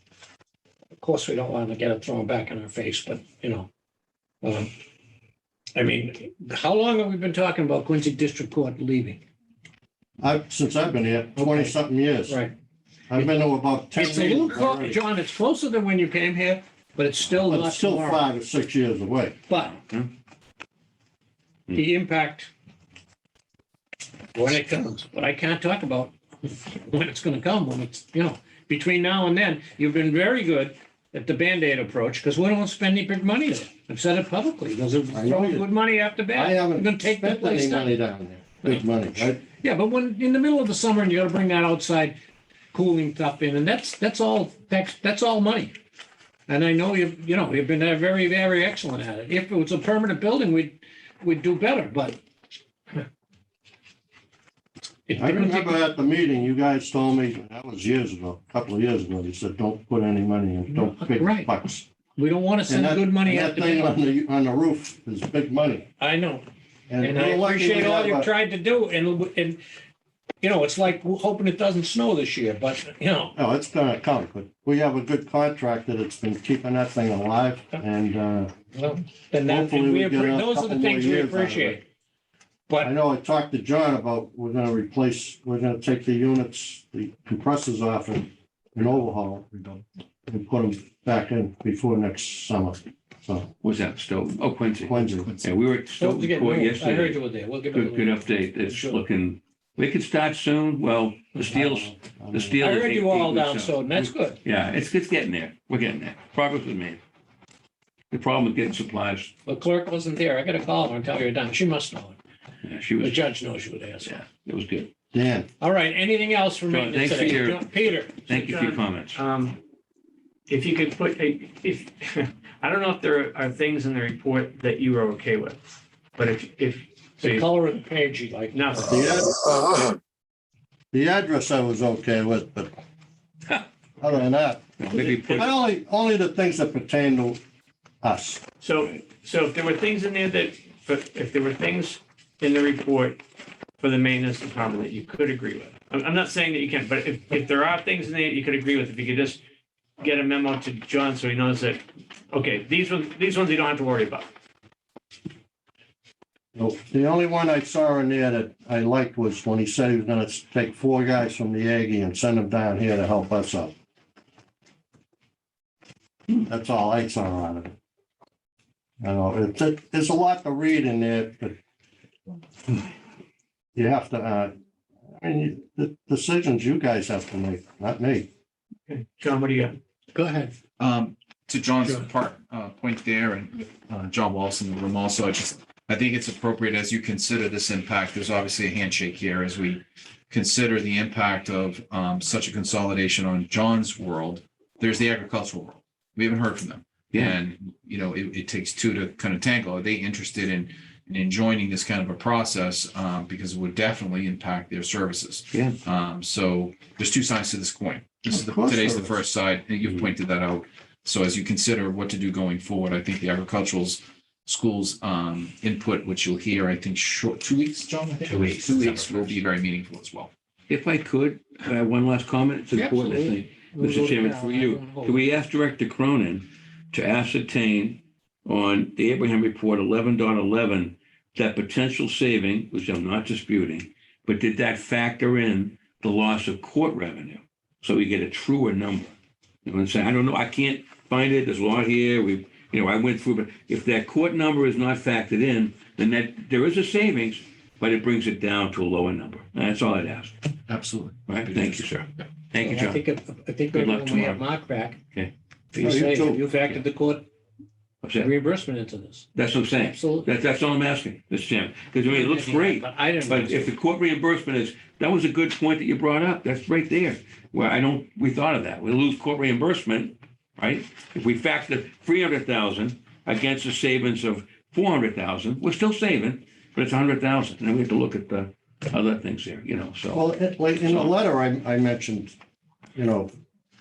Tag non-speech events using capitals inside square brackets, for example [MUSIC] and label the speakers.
Speaker 1: Of course, we don't want to get it thrown back in our face, but you know. um, I mean, how long have we been talking about Quincy District Court leaving?
Speaker 2: I've, since I've been here, twenty something years.
Speaker 1: Right.
Speaker 2: I've been to about ten
Speaker 1: It's a little,
Speaker 2: meetings
Speaker 1: clo-
Speaker 2: already.
Speaker 1: John, it's closer than when you came here, but it's still
Speaker 2: But
Speaker 1: not
Speaker 2: it's still
Speaker 1: tomorrow.
Speaker 2: five or six years away.
Speaker 1: But the impact when it comes, but I can't talk about [LAUGHS] when it's gonna come, when it's, you know, between now and then, you've been very good at the Band-Aid approach, because we don't spend any big money there. I've said it publicly, those are
Speaker 2: I know
Speaker 1: throwing
Speaker 2: you-
Speaker 1: good money after
Speaker 2: I
Speaker 1: bad. You're gonna
Speaker 2: haven't
Speaker 1: take that
Speaker 2: spent
Speaker 1: place
Speaker 2: any
Speaker 1: down.
Speaker 2: money down there, big money. I-
Speaker 1: Yeah, but when, in the middle of the summer, and you gotta bring that outside cooling stuff in, and that's, that's all, that's, that's all money. And I know you've, you know, you've been uh, very, very excellent at it. If it was a permanent building, we'd, we'd do better, but. It-
Speaker 2: I remember at the meeting, you guys told me, that was years ago, a couple of years ago, you said, don't put any money in, don't
Speaker 1: No, right.
Speaker 2: big bucks.
Speaker 1: We don't wanna
Speaker 2: And
Speaker 1: send
Speaker 2: that-
Speaker 1: good money
Speaker 2: and
Speaker 1: out
Speaker 2: That thing
Speaker 1: to
Speaker 2: on the, on the roof is big money.
Speaker 1: I know. And I
Speaker 2: we're lucky we
Speaker 1: appreciate all
Speaker 2: have
Speaker 1: you've
Speaker 2: a-
Speaker 1: tried to do and, and, you know, it's like hoping it doesn't snow this year, but, you know,
Speaker 2: No, Oh, it's gonna come, but we have a good contractor that's been keeping that thing alive and, uh,
Speaker 1: well, then that,
Speaker 2: Hopefully we
Speaker 1: we,
Speaker 2: get a
Speaker 1: appre- those are
Speaker 2: couple
Speaker 1: the
Speaker 2: more
Speaker 1: things we
Speaker 2: years out of it.
Speaker 1: appreciate.
Speaker 2: I know I talked to John about, we're gonna replace, we're gonna take the units, the compressors off and, and overhaul. And put them back in before next summer, so,
Speaker 3: What's that, Stoughton? Oh, Quincy.
Speaker 2: Quincy.
Speaker 3: Yeah, we were at
Speaker 1: Don't
Speaker 3: Stoughton
Speaker 1: forget,
Speaker 3: Court
Speaker 1: Newell. I heard
Speaker 3: yesterday.
Speaker 1: you were there. We'll give it a
Speaker 3: Good,
Speaker 1: little.
Speaker 3: good update. It's
Speaker 1: Sure.
Speaker 3: looking, we could start soon. Well, the steel's, the steel.
Speaker 1: I
Speaker 3: is
Speaker 1: heard
Speaker 3: eight-
Speaker 1: you all
Speaker 3: eight weeks
Speaker 1: down,
Speaker 3: out.
Speaker 1: so that's good.
Speaker 3: Yeah, it's, it's getting there. We're getting there. Progress was made. The problem with getting supplies,
Speaker 1: The clerk wasn't there. I got to call her and tell her you're down. She must know it.
Speaker 3: yeah, she
Speaker 1: The
Speaker 3: was,
Speaker 1: judge knows you were there. so.
Speaker 3: yeah, it was good.
Speaker 2: Dan,
Speaker 1: All right, anything else for
Speaker 3: John,
Speaker 1: me
Speaker 3: thanks for
Speaker 1: today?
Speaker 3: your-
Speaker 1: John- Peter?
Speaker 3: Thank you for your comments.
Speaker 4: Um, if you could put, a- if, [LAUGHS] I don't know if there are things in the report that you are okay with, but if, if, so
Speaker 1: The
Speaker 4: you,
Speaker 1: color of the page you like.
Speaker 4: no,
Speaker 2: the, ad- the address I was okay with,
Speaker 3: [LAUGHS]
Speaker 2: but other than that,
Speaker 3: Maybe put,
Speaker 2: but only, only the things that pertain to us.
Speaker 4: so, so if there were things in there that, but if there were things in the report for the maintenance department that you could agree with, I'm, I'm not saying that you can't, but if, if there are things in there that you could agree with, if you could just get a memo to John so he knows that, okay, these ones, these ones you don't have to worry about.
Speaker 2: Nope. The only one I saw in there that I liked was when he said he was gonna take four guys from the Aggie and send them down here to help us out. That's all I saw on it. You know, it's, it- there's a lot to read in there, but you have to, uh, I mean, the decisions you guys have to make, not me.
Speaker 4: Okay, John, what do you got?
Speaker 1: Go ahead.
Speaker 5: Um, to John's
Speaker 1: Sure.
Speaker 5: part, uh, point there and, uh, John Wallace in the room also, I just, I think it's appropriate as you consider this impact, there's obviously a handshake here as we consider the impact of, um, such a consolidation on John's world. There's the agricultural world. We haven't heard from them.
Speaker 3: Yeah.
Speaker 5: And, you know, it, it takes two to kind of tangle. Are they interested in, in joining this kind of a process? Um, because it would definitely impact their services.
Speaker 3: Yeah.
Speaker 5: Um, so there's two sides to this coin. This is
Speaker 2: Of
Speaker 5: the,
Speaker 2: course
Speaker 5: today's the
Speaker 2: there is. Mm-hmm.
Speaker 5: first side, and you've pointed that out. So as you consider what to do going forward, I think the agricultural's schools um input, which you'll hear, I think, short, two weeks, John? I think?
Speaker 3: Two weeks.
Speaker 5: Two weeks will be very meaningful as well.
Speaker 3: if I could, I have one last comment. It's important, I
Speaker 1: Absolutely.
Speaker 3: think. Mr. Chairman, for you, can we ask Director Cronin to ascertain on the Abraham Report 11.11 that potential saving, which I'm not disputing, but did that factor in the loss of court revenue? So we get a truer number. You know, and say, I don't know, I can't find it, there's a lot here, we, you know, I went through, but if that court number is not factored in, then that, there is a savings, but it brings it down to a lower number. And That's all I'd ask.
Speaker 5: Absolutely.
Speaker 3: All right, thank you, sir. Thank you,
Speaker 1: I
Speaker 3: John.
Speaker 1: think, if- I think
Speaker 3: Good luck
Speaker 1: when we have Mark back.
Speaker 3: Okay.
Speaker 1: You
Speaker 2: You
Speaker 1: say,
Speaker 2: too.
Speaker 1: you factored the court
Speaker 3: What's that?
Speaker 1: reimbursement into this.
Speaker 3: That's what I'm saying.
Speaker 1: Absolutely.
Speaker 3: That, that's all I'm asking, Mr. Chairman, because I mean, it looks great,
Speaker 1: But I didn't.
Speaker 3: but if the court reimbursement is, that was a good point that you brought up. That's right there. Where I don't, we thought of that. We lose court reimbursement, right? If we factor three hundred thousand against the savings of four hundred thousand, we're still saving, but it's a hundred thousand. And then we have to look at the other things there, you know, so.
Speaker 2: Well, it- like in the letter, I, I mentioned, you know,